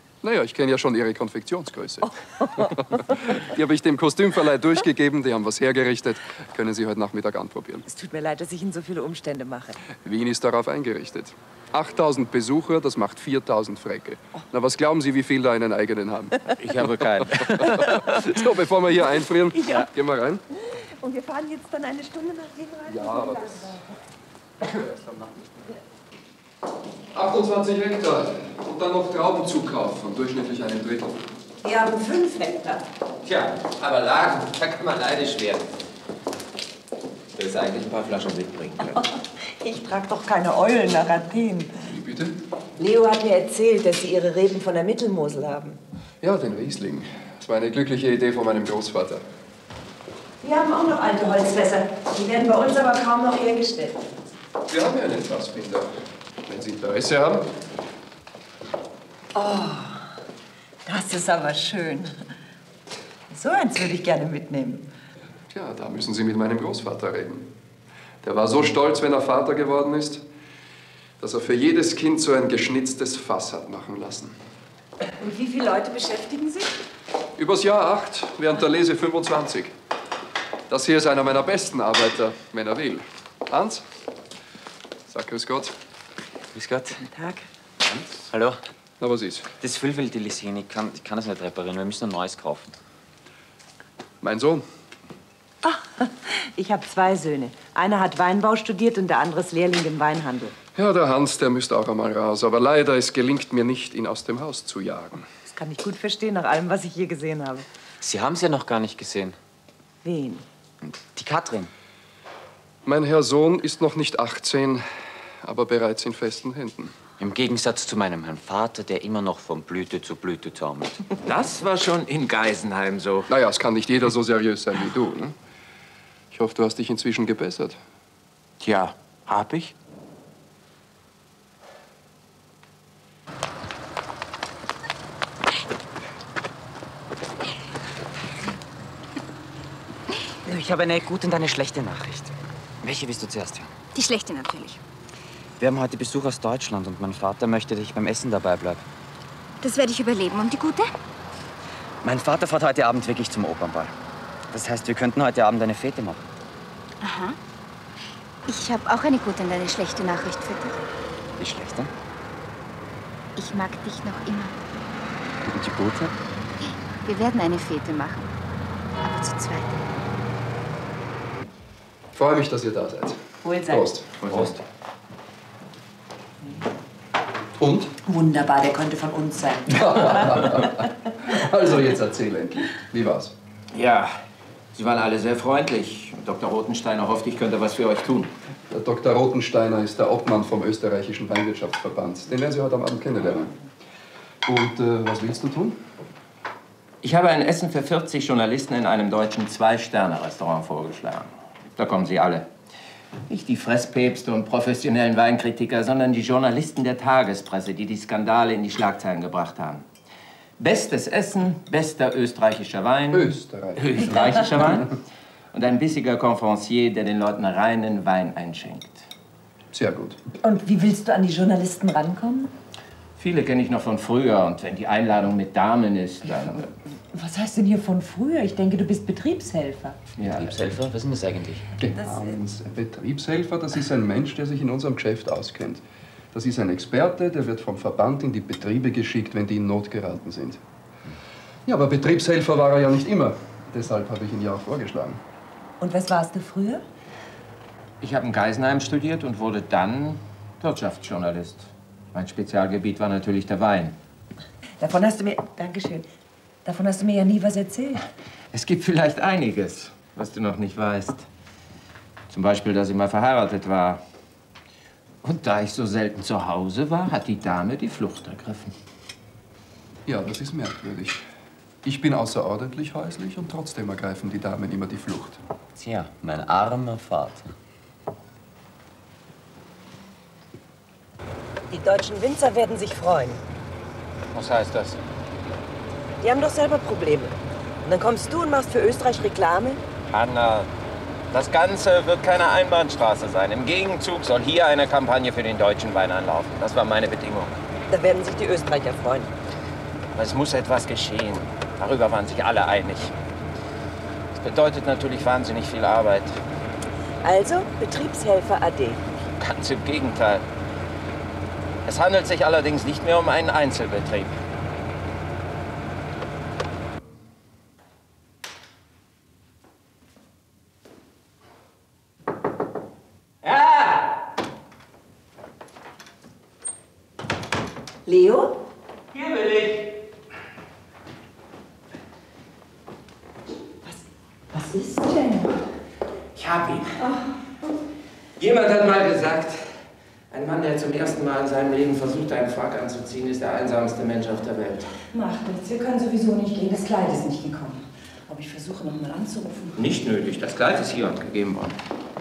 Naja, ich kenne ja schon Ihre Konfektionsgröße. die habe ich dem Kostümverleih durchgegeben, die haben was hergerichtet. Können Sie heute Nachmittag anprobieren. Es tut mir leid, dass ich Ihnen so viele Umstände mache. Wien ist darauf eingerichtet. 8000 Besucher, das macht 4000 Frecke. Na, was glauben Sie, wie viel da einen eigenen haben? Ich habe keinen. so, bevor wir hier einfrieren, Ja. gehen wir rein. Und wir fahren jetzt dann eine Stunde nach Wien rein? Ja, aber 28 Hektar. Und dann noch Traubenzukauf von durchschnittlich einem Drittel. Wir haben fünf Hektar. Tja, aber Lagen, da kann man neidisch werden. Du willst eigentlich ein paar Flaschen mitbringen können. Ich trage doch keine Eulen nach Athen. Wie bitte? Leo hat mir erzählt, dass Sie Ihre Reben von der Mittelmosel haben. Ja, den Riesling. Das war eine glückliche Idee von meinem Großvater. Wir haben auch noch alte Holzfässer. Die werden bei uns aber kaum noch hergestellt. Wir haben ja einen Fassbinder. Wenn Sie Interesse haben. Oh, das ist aber schön. So eins würde ich gerne mitnehmen. Tja, da müssen Sie mit meinem Großvater reden. Der war so stolz, wenn er Vater geworden ist, dass er für jedes Kind so ein geschnitztes Fass hat machen lassen. Und wie viele Leute beschäftigen Sie? Übers Jahr 8, während der Lese 25. Das hier ist einer meiner besten Arbeiter, wenn er will. Hans? Sag grüß Gott. Grüß Gott. Guten Tag. Hallo. Na, was ist? Das Füllwildelisin, ich kann, ich kann das nicht reparieren. Wir müssen ein neues kaufen. Mein Sohn. Ich habe zwei Söhne. Einer hat Weinbau studiert und der andere ist Lehrling im Weinhandel. Ja, der Hans, der müsste auch einmal raus. Aber leider, es gelingt mir nicht, ihn aus dem Haus zu jagen. Das kann ich gut verstehen, nach allem, was ich hier gesehen habe. Sie haben sie ja noch gar nicht gesehen. Wen? Die Katrin. Mein Herr Sohn ist noch nicht 18, aber bereits in festen Händen. Im Gegensatz zu meinem Herrn Vater, der immer noch von Blüte zu Blüte taumelt. Das war schon in Geisenheim so. Naja, es kann nicht jeder so seriös sein wie du. Ne? Ich hoffe, du hast dich inzwischen gebessert. Tja, hab ich? Ich habe eine gute und eine schlechte Nachricht. Welche willst du zuerst hören? Die schlechte natürlich. Wir haben heute Besuch aus Deutschland und mein Vater möchte, dass ich beim Essen dabei bleibe. Das werde ich überleben. Und die gute? Mein Vater fährt heute Abend wirklich zum Opernball. Das heißt, wir könnten heute Abend eine Fete machen. Aha. Ich habe auch eine gute und eine schlechte Nachricht für dich. Die schlechte? Ich mag dich noch immer. Und die gute? Wir werden eine Fete machen. Aber zu zweit. Freue mich, dass ihr da seid. Wohlsein. Prost. Prost. Und? Wunderbar, der konnte von uns sein. Also jetzt erzähl endlich. Wie war's? Ja, Sie waren alle sehr freundlich. Dr. Rotensteiner hofft, ich könnte was für euch tun. Der Dr. Rotensteiner ist der Obmann vom österreichischen Weinwirtschaftsverband. Den werden Sie heute am Abend kennenlernen. Und äh, was willst du tun? Ich habe ein Essen für 40 Journalisten in einem deutschen Zwei-Sterne-Restaurant vorgeschlagen. Da kommen Sie alle. Nicht die Fresspäpste und professionellen Weinkritiker, sondern die Journalisten der Tagespresse, die die Skandale in die Schlagzeilen gebracht haben. Bestes Essen, bester österreichischer Wein. Österreich. Österreichischer Wein. Und ein bissiger Conferencier, der den Leuten reinen Wein einschenkt. Sehr gut. Und wie willst du an die Journalisten rankommen? Viele kenne ich noch von früher. Und wenn die Einladung mit Damen ist, dann. Was heißt denn hier von früher? Ich denke, du bist Betriebshelfer. Ja. Betriebshelfer? Was ist denn das eigentlich? Ein Betriebshelfer, das ist ein Mensch, der sich in unserem Geschäft auskennt. Das ist ein Experte, der wird vom Verband in die Betriebe geschickt, wenn die in Not geraten sind. Ja, aber Betriebshelfer war er ja nicht immer. Deshalb habe ich ihn ja auch vorgeschlagen. Und was warst du früher? Ich habe in Geisenheim studiert und wurde dann Wirtschaftsjournalist. Mein Spezialgebiet war natürlich der Wein. Davon hast du mir. Dankeschön. Davon hast du mir ja nie was erzählt. Es gibt vielleicht einiges, was du noch nicht weißt. Zum Beispiel, dass ich mal verheiratet war. Und da ich so selten zu Hause war, hat die Dame die Flucht ergriffen. Ja, das ist merkwürdig. Ich bin außerordentlich häuslich und trotzdem ergreifen die Damen immer die Flucht. Tja, mein armer Vater. Die deutschen Winzer werden sich freuen. Was heißt das? Die haben doch selber Probleme. Und dann kommst du und machst für Österreich Reklame? Anna, das Ganze wird keine Einbahnstraße sein. Im Gegenzug soll hier eine Kampagne für den deutschen Wein anlaufen. Das war meine Bedingung. Da werden sich die Österreicher freuen. Aber es muss etwas geschehen. Darüber waren sich alle einig. Das bedeutet natürlich wahnsinnig viel Arbeit. Also Betriebshelfer AD. Ganz im Gegenteil. Es handelt sich allerdings nicht mehr um einen Einzelbetrieb. Leo? Hier bin ich. Was ist denn? Ich hab ihn. Jemand hat mal gesagt, ein Mann, der zum ersten Mal in seinem Leben versucht, einen Frack anzuziehen, ist der einsamste Mensch auf der Welt. Macht nichts, wir können sowieso nicht gehen. Das Kleid ist nicht gekommen. Aber ich versuche noch mal anzurufen. Nicht nötig, das Kleid ist hier und gegeben worden.